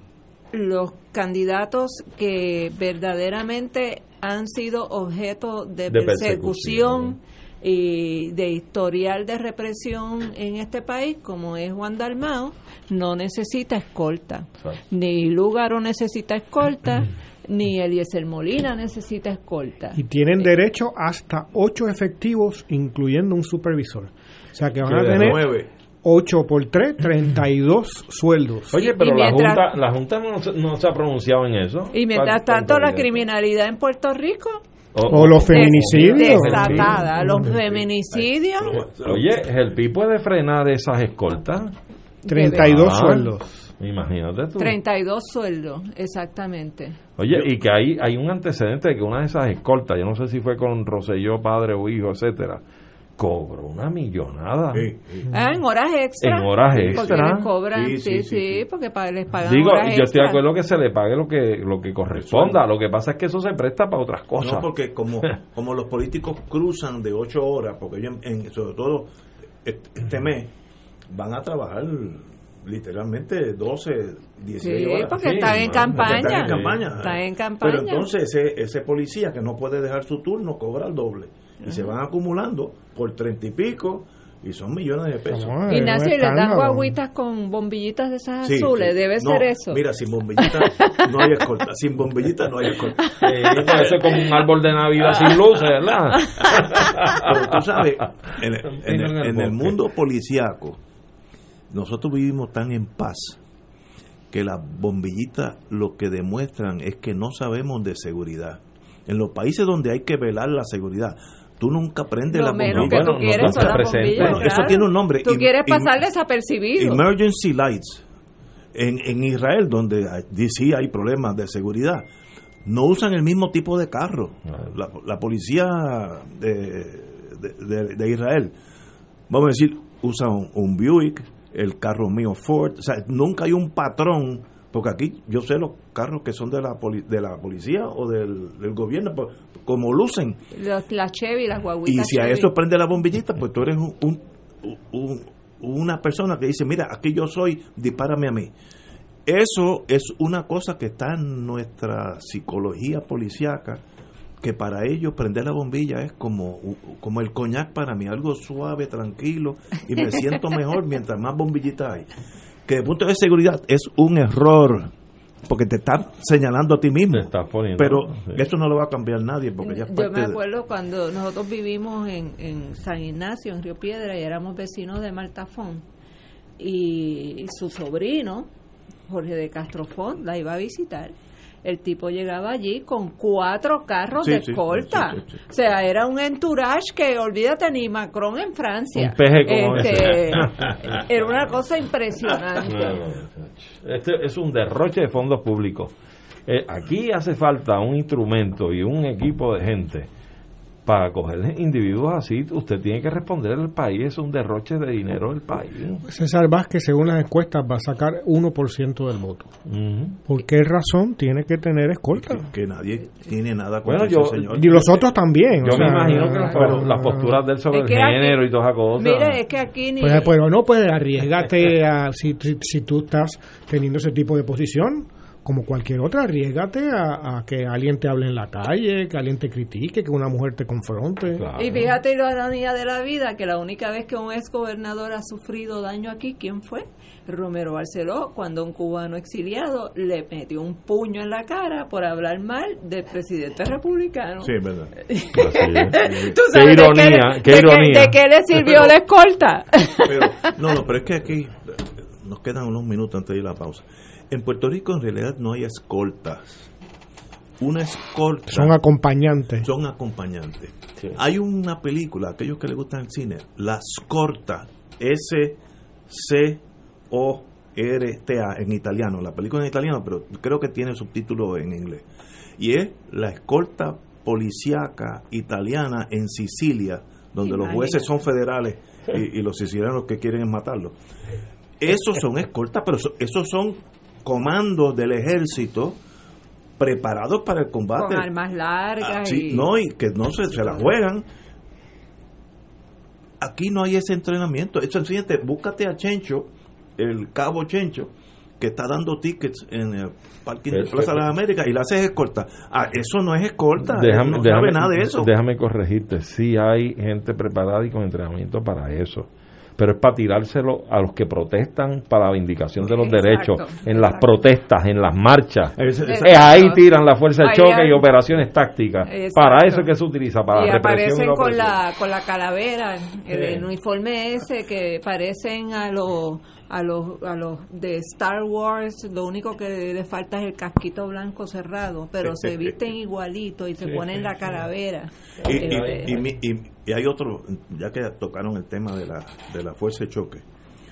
los candidatos que verdaderamente han sido objeto de, De persecución, y de historial de represión en este país, como es Juan Dalmao, no necesita escolta. Ni Lúgaro necesita escolta, ni Eliezer Molina necesita escolta. Y tienen derecho hasta ocho efectivos, incluyendo un supervisor. O sea que van Que a tener nueve. 8 por 3, 32 sueldos. Oye, pero la Junta, la junta no, se- no se ha pronunciado en eso. Y mientras ¿Cuál- tanto, la criminalidad en Puerto Rico. O los feminicidios. Desatada. Los feminicidios. Oye, el PI puede frenar esas escoltas. 32 Ah, sueldos. Imagínate tú. 32 sueldos, exactamente. Oye, y que hay, hay un antecedente de que una de esas escoltas, yo no sé si fue con Roselló, padre o hijo, etcétera, cobró una millonada. Ah, en horas extra. En horas Porque extra. les cobran, Sí, sí, sí, sí, porque pa- les pagan Digo, horas yo estoy de acuerdo que se le pague lo que lo que corresponda. Lo que pasa es que eso se presta para otras cosas. No, porque como, como los políticos cruzan de 8 horas, porque ellos, en, sobre todo este este mes, van a trabajar literalmente 12, 16 Sí, horas. porque están en campaña. Están en campaña. Están en campaña. Pero entonces ese, ese policía que no puede dejar su turno cobra el doble. Y se van acumulando por treinta y pico y son millones de pesos. Ignacio, ¿y les dan guaguitas con bombillitas de esas Sí, azules? sí. Debe No, ser eso. Mira, sin bombillita no hay escolta. Sin bombillita no hay escolta. Eso es como un árbol de Navidad sin luces, ¿verdad? Pero tú sabes, en, el- en el, En el en el mundo policíaco, nosotros vivimos tan en paz que las bombillitas lo que demuestran es que no sabemos de seguridad. En los países donde hay que velar la seguridad, tú nunca prendes Lo la bombilla. que tú quieres son las bombillas, Bueno, eso tiene un nombre. Tú quieres pasar desapercibido. Emergency lights. En, en Israel, donde hay- sí hay problemas de seguridad, no usan el mismo tipo de carro. La, la policía de, de- de- de Israel, vamos a decir, usa un, un Buick, el carro mío Ford. O sea, nunca hay un patrón, porque aquí yo sé los carros que son de la, poli- de la policía o del, del gobierno, pues, como lucen. Los, las Chevy, las Y guaguitas si a eso prende la bombillita, pues tú eres un, un- un- una persona que dice, mira, aquí yo soy, dispárame a mí. Eso es una cosa que está en nuestra psicología policíaca, que para ellos prender la bombilla es como, como el coñac para mí, algo suave, tranquilo, y me siento mejor mientras más bombillitas hay. Que de punto de seguridad es un error, porque te está señalando a ti mismo. poniendo, pero sí. eso no lo va a cambiar nadie, porque ya es Yo me de- acuerdo cuando nosotros vivimos en, en San Ignacio, en Río Piedra, y éramos vecinos de Maltafón. Y su sobrino, Jorge de Castrofón, la iba a visitar. El tipo llegaba allí con cuatro carros Sí, de sí, escolta. sí, sí, O sea, era un entourage que, olvídate, ni Macron en Francia. Un peje como Este. Era una cosa impresionante. No, no, Este es un derroche de fondos públicos. Eh, aquí hace falta un instrumento y un equipo de gente para coger individuos así. Usted tiene que responder al país, es un derroche de dinero del país. César Vázquez, según las encuestas, va a sacar 1% del voto. ¿Por qué razón tiene que tener escolta? Que nadie tiene nada contra Bueno, yo- ese señor. Y los otros también. Yo o me sea, imagino que las, pero- las posturas de él sobre el que aquí- género y todas esas cosas. Mire, es que aquí ni... Pues, pero no, pues arriesgate a, si, si, si tú estás teniendo ese tipo de posición, como cualquier otra, arriesgate a, a que alguien te hable en la calle, que alguien te critique, que una mujer te confronte. Y fíjate la ironía de la vida, que la única vez que un ex gobernador ha sufrido daño aquí, ¿quién fue? Romero Barceló, cuando un cubano exiliado le metió un puño en la cara por hablar mal del presidente republicano. Sí, es verdad. ¿Tú Qué de ironía, qué, qué de ironía. de qué le sirvió la escolta? Pero, no, no, pero es que aquí nos quedan unos minutos antes de ir a la pausa. En Puerto Rico en realidad no hay escoltas. Una escolta. Son acompañantes. Son acompañantes. Hay una película, aquellos que les gustan el cine, La Scorta, S-C-O-R-T-A en italiano. La película en italiano, pero creo que tiene subtítulo en inglés. Y es la escolta policíaca italiana en Sicilia, donde los jueces son federales y, y los sicilianos que quieren es matarlos. Esos son escoltas, pero eso- esos son comandos del ejército preparados para el combate. Con armas largas Ah, sí, y... no, y que no se, se la juegan. Aquí no hay ese entrenamiento. Eso, fíjate, búscate a Chencho, el cabo Chencho, que está dando tickets en el parking de Pero- Plaza de las Américas y la haces escolta. Ah, eso no es escolta. Déjame, no déjame- sabe nada de eso. Déjame corregirte. Sí hay gente preparada y con entrenamiento para eso. Pero es para tirárselo a los que protestan para la vindicación de los Exacto, derechos, en las protestas, en las marchas. Es ahí tiran la fuerza de choque hay- y operaciones tácticas. Exacto. Para eso es que se utiliza, para y la represión. y aparecen la con la con la calavera el uniforme ese que parecen a los a los a los de Star Wars lo único que le falta es el casquito blanco cerrado pero se visten igualito y se Sí, ponen sí, la calavera Y, y- y mi- y- y hay otro, ya que tocaron el tema de la, de la fuerza de choque,